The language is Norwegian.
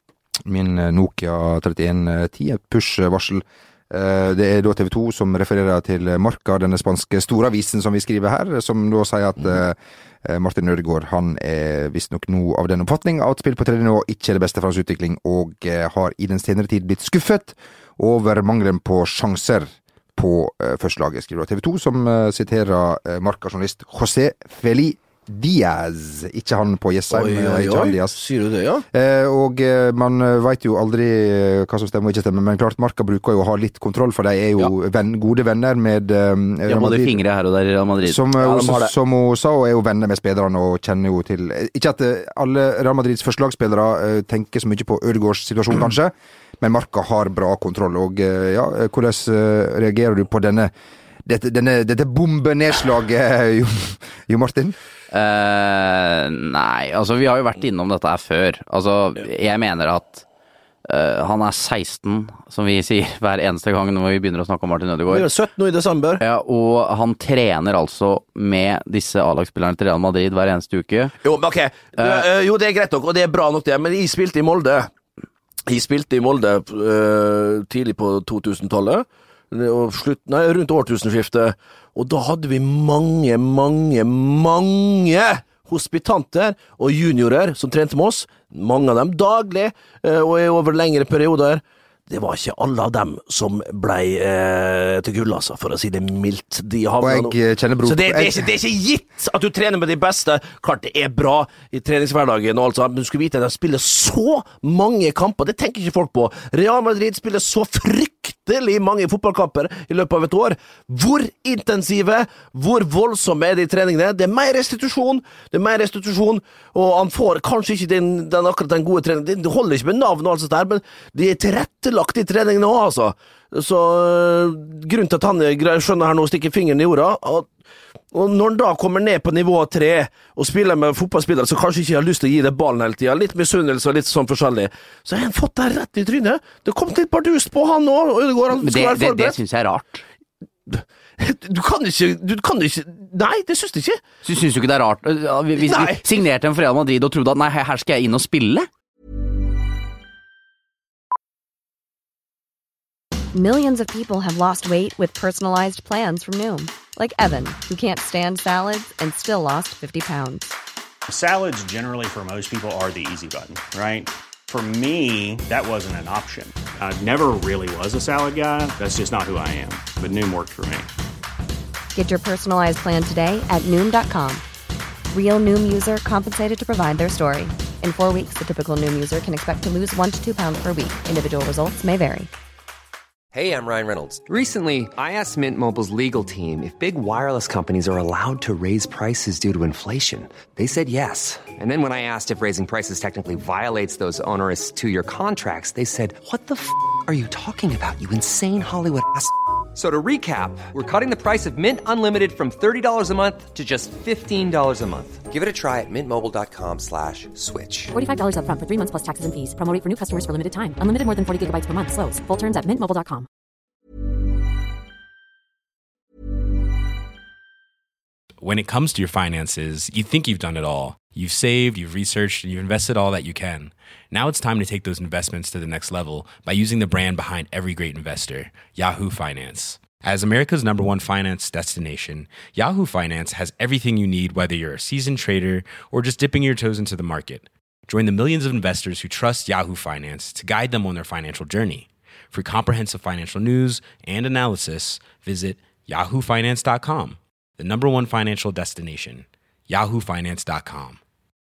min eh, Nokia 3110, et push-varsel. Eh, det er da TV 2 som refererer til Marca, denne spanske storavisen som vi skriver her, som da sier at eh, Martin Ødegaard han er visstnok nå av den oppfatning at spill på tredje nivå ikke er det beste for hans utvikling, og eh, har i den senere tid blitt skuffet over mangelen på sjanser på uh, førstelaget, skriver TV 2, som eh, siterer Marca-journalist José Feli Diaz. Ikke han på Jessheim, eh. Sier du det, ja? Eh, og eh, man veit jo aldri eh, hva som stemmer og ikke stemmer, men klart Marka bruker jo å ha litt kontroll, for de er jo venn, gode venner med eh, Real Madrid. fingre her og der i Real Madrid. Som, eh, Ja, de også- som hun sa, og er jo venner med spillerne og kjenner jo til Ikke at eh, alle Real Madrids førstelagsspillere eh, tenker så mye på Ødegaards situasjon, kanskje, men Marka har bra kontroll. Og eh, ja, eh, hvordan eh, reagerer du på denne dette, denne, dette bombenedslaget, Jo, jo Martin? Uh, nei, altså vi har jo vært innom dette her før. Altså, jeg mener at uh, han er 16, som vi sier hver eneste gang når vi begynner å snakke om Martin Vi Ødegaard. er 17 nå i desember. Ja, og han trener altså med disse A-lagsspillerne til Real Madrid hver eneste uke. Jo, men ok. Eh, jo, det er greit nok, og det er bra nok, det, men jeg spilte i Molde. Jeg spilte i Molde eh, tidlig på 2000-tallet, og slutt, nei, rundt årtusenskiftet, og da hadde vi mange, mange, mange hospitanter og juniorer som trente med oss, mange av dem daglig, eh, og over lengre perioder. Det var ikke alle av dem som blei eh, til gull, altså, for å si det mildt. De Og jeg eh, kjenner bror så det, det, er ikke, det er ikke gitt at du trener med de beste. Klart det er bra i treningshverdagen, og alt sånt, men du skal vite at de spiller så mange kamper. Det tenker ikke folk på. Real Madrid spiller så fryktelig mange fotballkamper i løpet av et år. Hvor intensive, hvor voldsomme er de treningene? Det er mer restitusjon, det er mer restitusjon, og han får kanskje ikke den, den akkurat den gode treningen. Det holder ikke med navn og alt sånt der, men de er tilrettelagt i treningene òg, altså. Så øh, grunnen til at han er skjønner her nå å stikke fingeren i jorda, at Og når han da kommer ned på nivå tre og spiller med fotballspillere som kanskje ikke har lyst til å gi deg ballen hele tida, litt misunnelse og litt sånn forskjellig, så har han fått deg rett i trynet. Det kom litt bardust på han òg, Ødegaard. Han det, være det, det syns jeg er rart. Du kan ikke Du kan ikke Nei, det syns du ikke. Syns du ikke det er rart? Hvis vi signerte en for Real Madrid og trodde at nei, her skal jeg inn og spille? Millions of people have lost weight with personalized plans from Noom, like Evan, who can't stand salads and still lost 50 pounds. Salads, generally, for most people, are the easy button, right? For me, that wasn't an option. I never really was a salad guy. That's just not who I am. But Noom worked for me. Get your personalized plan today at Noom.com. Real Noom user compensated to provide their story. In four weeks, the typical Noom user can expect to lose one to two pounds per week. Individual results may vary. Hey, I'm Ryan Reynolds. Recently, I asked Mint Mobile's legal team if big wireless companies are allowed to raise prices due to inflation. They said yes. And then when I asked if raising prices technically violates those onerous two year contracts, they said, What the f are you talking about, you insane Hollywood ass? F- So to recap, we're cutting the price of Mint Unlimited from $30 a month to just $15 a month. Give it a try at mintmobile.com slash switch. $45 upfront for three months plus taxes and fees. Promo rate for new customers for limited time. Unlimited more than 40 gigabytes per month. Slows. Full terms at mintmobile.com. when it comes to your finances, you think you've done it all. You've saved, you've researched, and you've invested all that you can. Now it's time to take those investments to the next level by using the brand behind every great investor, Yahoo Finance. As America's number one finance destination, Yahoo Finance has everything you need, whether you're a seasoned trader or just dipping your toes into the market. Join the millions of investors who trust Yahoo Finance to guide them on their financial journey. For comprehensive financial news and analysis, visit yahoofinance.com, the number one financial destination, yahoofinance.com.